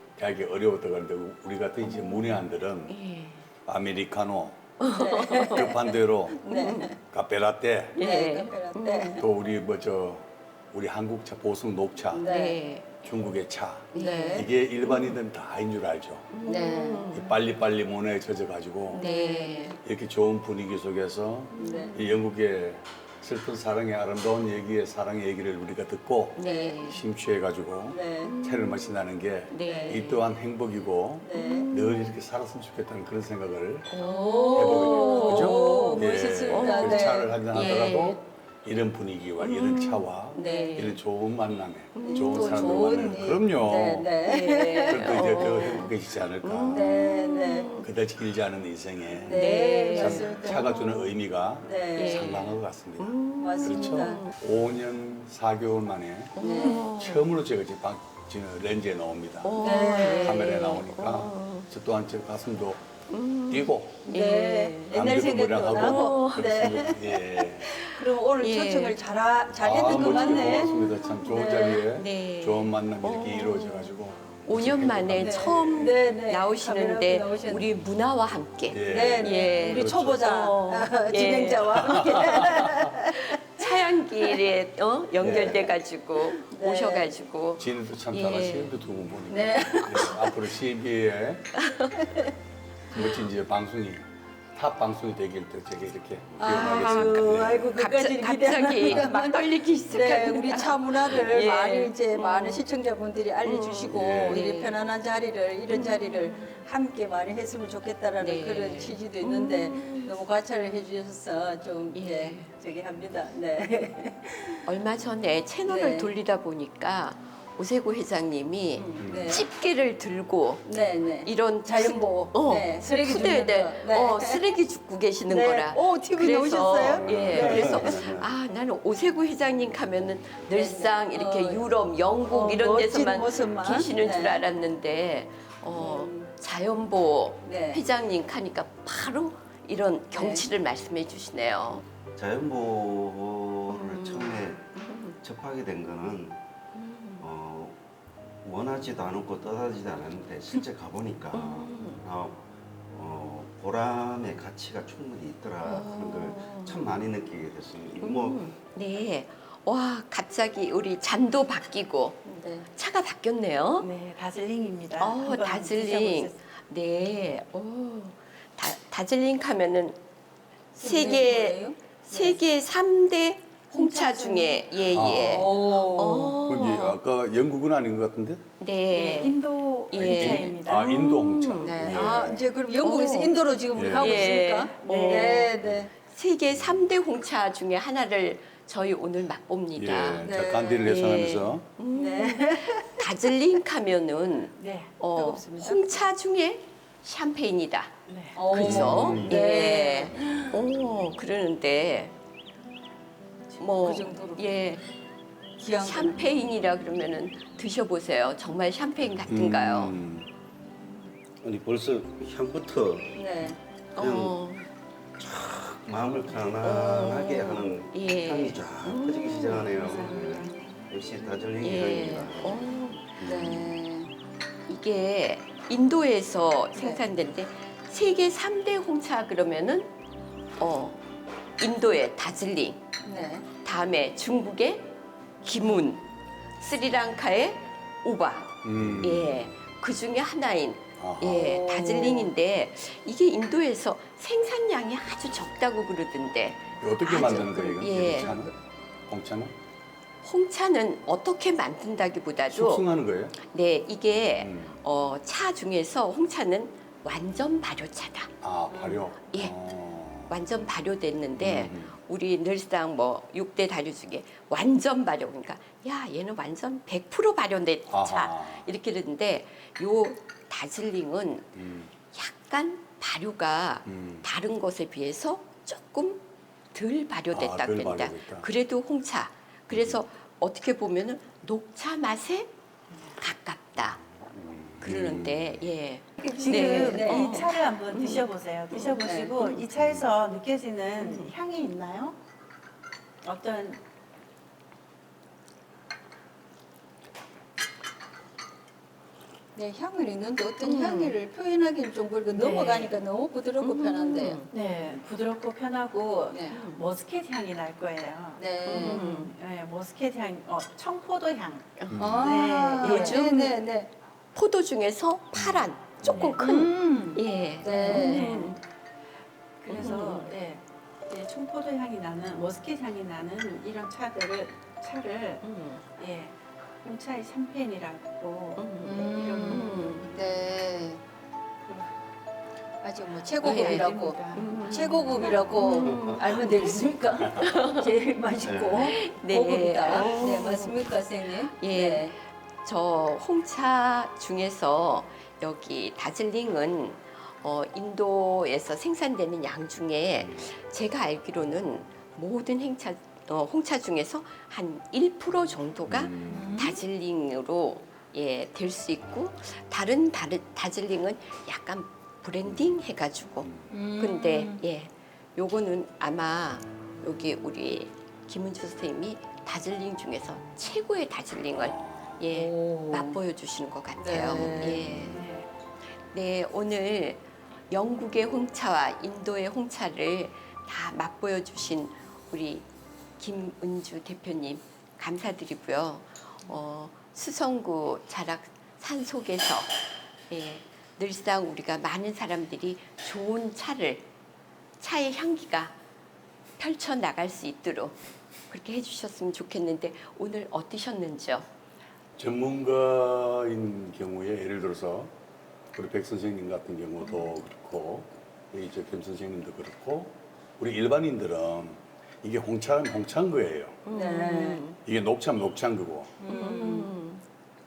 가기 어려웠다 그러는데 우리 같은 이제 문외한들은 예. 아메리카노 그 반대로 네. 카페라떼 예. 네. 네. 또 우리 뭐 저 우리 한국차 보성 녹차 네. 네. 중국의 차 네. 이게 일반인들은 다인 줄 알죠. 네. 이 빨리빨리 문화에 젖어가지고 네. 이렇게 좋은 분위기 속에서 네. 이 영국의 슬픈 사랑의 아름다운 얘기의 사랑의 얘기를 우리가 듣고 네. 심취해가지고 네. 차를 마신다는 게 이 네. 또한 행복이고 네. 늘 이렇게 살았으면 좋겠다는 그런 생각을 오, 그죠? 오, 멋있습니다. 그 네. 차를 한잔 하더라도 예. 이런 분위기와 이런 차와 네. 이런 좋은 만남에 또 좋은 사람들 좋은 만나면 일. 그럼요. 네, 네. 네. 그래도 이제 어. 그 행복해지지 않을까. 네, 네. 그다지 길지 않은 인생에 네, 네. 참 맞습니다. 차가 주는 의미가 네, 상당한 것 같습니다. 맞습니다. 그렇죠. 5년 4개월 만에 네. 처음으로 제가 지금 방, 지금 렌즈에 나옵니다. 어, 네. 카메라에 나오니까 저 또한 제 가슴도 뛰고 네, 옛날 남들도 생각도 나고. 네. 그렇습니다. 예. 그럼 오늘 예. 초청을 잘, 잘했던 아, 것 멋지게 같네. 고맙습니다. 참 좋은 네. 자리에 네. 좋은 만남이 이렇게 어. 이루어져가지고 5년 만에 네. 처음 네, 네. 나오시는데 카메라 앞에 나오셨는데. 우리 문화와 함께 예. 네, 네. 예. 우리 그렇죠. 초보자 어, 예. 진행자와 함께. 차양길에 어? 연결돼 가지고 네. 오셔가지고 진도 참 예. 잘하시는데 두분 보니까 네. 예, 앞으로 CB의 멋진 이제 방송이 탑 방송이 되길 또 제가 이렇게 아유, 기원하겠습니다. 아이고, 갑자, 그까지 갑자기 막 떨리기 네, 시작합니다. 우리 차 문화를 예. 많이 이제 많은 시청자분들이 알려주시고 예. 이리 네. 편안한 자리를 이런 자리를 함께 많이 했으면 좋겠다라는 네. 그런 취지도 있는데 너무 과찬을 해주셔서 좀 예. 예. 저기 합니다. 네. 얼마 전에 채널을 네. 돌리다 보니까 오세고 회장님이 네. 집게를 들고 네, 네. 이런 자연보호. 어, 네, 쓰레기 푸대에 줍는 거. 네. 어, 쓰레기 줍고 계시는 네. 거라. 오, TV 나오셨어요? 예, 네. 그래서 아 나는 오세구 회장님 가면은 늘상 네. 이렇게 어, 유럽, 영국 어, 이런 멋진 데서만 모습만. 계시는 네. 줄 알았는데 어, 음. 자연보호 네. 회장님 하니까 바로 이런 경치를 말씀해 주시네요. 자연보호를 음. 처음에 접하게 된 거는 어, 원하지도 않았고 떠나지도 않았는데 실제 가보니까 음. 아, 어, 보람의 가치가 충분히 있더라 하는 걸 참 많이 느끼게 됐습니다. 뭐 음, 네. 와 갑자기 우리 잔도 바뀌고 네. 차가 바뀌었네요. 네, 다즐링입니다. 어, 한번 다즐링. 네. 오, 다, 다즐링 하면은 이게 세계? 세계 삼대 홍차 중에 예예. 아. 오. 거기 아까 영국은 아닌 것 같은데? 네, 네. 인도 예. 차입니다. 아 인도 홍차. 네. 예. 아, 이제 그럼 영국에서 오. 인도로 지금 우리 예. 가고 예. 있습니까? 네. 네, 네. 세계 삼대 홍차 중에 하나를 저희 오늘 맛봅니다. 예. 네. 자 간디를 예상하면서 음, 네. 다즐링 하면은 네, 어, 뜨겁습니다. 홍차 중에 샴페인이다. 네. 오. 그죠? 음. 예. 오, 그러는데 뭐 그 정도로 예. 귀한 샴페인이라 그러면은 드셔보세요. 정말 샴페인 같은가요? 음, 아니 벌써 향부터 네. 어, 마음을 편안하게 하는 예. 향이 쫙 퍼지기 시작하네요. 네. 역시 다즐링 예. 향입니다. 어, 네. 이게 인도에서 생산된데 세계 삼대 홍차 그러면은 어, 인도의 다즐링, 네. 다음에 중국의 기문, 스리랑카의 오바, 음. 예, 그 중에 하나인 아하. 예, 오. 다즐링인데 이게 인도에서 생산량이 아주 적다고 그러던데 어떻게 아주 만드는 그- 거예요? 예. 차는? 홍차는? 홍차는 어떻게 만든다기보다도 숙성하는 거예요? 네 이게 음. 어, 차 중에서 홍차는 완전 발효차다. 아 발효. 예. 어. 완전 발효됐는데 음. 우리 늘상 뭐 6대 발효 중에 완전 발효 그러니까 야 얘는 완전 100% 발효된 차 아하. 이렇게 되는데 요 다즐링은 음. 약간 발효가 음. 다른 것에 비해서 조금 덜 발효됐다 아, 덜 그랬다. 발효됐다. 그래도 홍차. 그래서 어떻게 보면은 녹차 맛에 가깝다. 그러는데 예. 지금 네, 네. 이 차를 한번 드셔보세요. 드셔보시고 이 차에서 느껴지는 향이 있나요? 어떤 네, 향은 있는데 어떤 음. 향기를 표현하기는 좀 그렇고 네. 넘어가니까 너무 부드럽고 음. 편한데요. 네 부드럽고 편하고 네. 머스켓 향이 날 거예요. 네. 음, 네, 머스켓 향, 어, 청포도 향. 아, 네, 요즘 네, 네, 네. 포도 중에서 파란 조금 네. 큰 음. 예. 네. 네. 그래서 음. 네, 이제 청포도 향이 나는 머스켓 향이 나는 이런 차들을 차를 음. 예 홍차의 샴페인이라고 음. 음. 네. 아직 뭐 최고급이라고 네, 음. 최고급이라고 음. 알면 되겠습니까? 제일 맛있고 네. 고급이다. 어. 네, 맞습니까, 선생님? 예. 네. 저 홍차 중에서 여기 다즐링은 어, 인도에서 생산되는 양 중에 제가 알기로는 모든 행차, 어, 홍차 중에서 한 1% 정도가 음. 다즐링으로 예, 될 수 있고 다른 다른 다즐링은 약간 브랜딩 해가지고 음. 근데 예, 요거는 아마 여기 우리 김은주 선생님이 다즐링 중에서 최고의 다즐링을 예 오. 맛보여 주시는 것 같아요. 네. 예. 네. 네, 오늘 영국의 홍차와 인도의 홍차를 다 맛보여 주신 우리 김은주 대표님 감사드리고요. 어, 수성구 자락 산 속에서 예, 늘상 우리가 많은 사람들이 좋은 차를 차의 향기가 펼쳐 나갈 수 있도록 그렇게 해주셨으면 좋겠는데 오늘 어떠셨는지요? 전문가인 경우에 예를 들어서 우리 백 선생님 같은 경우도 그렇고 여기 저김 선생님도 그렇고 우리 일반인들은 이게 홍차는 홍차인 거예요. 네. 이게 녹차면 녹차인 거고 음.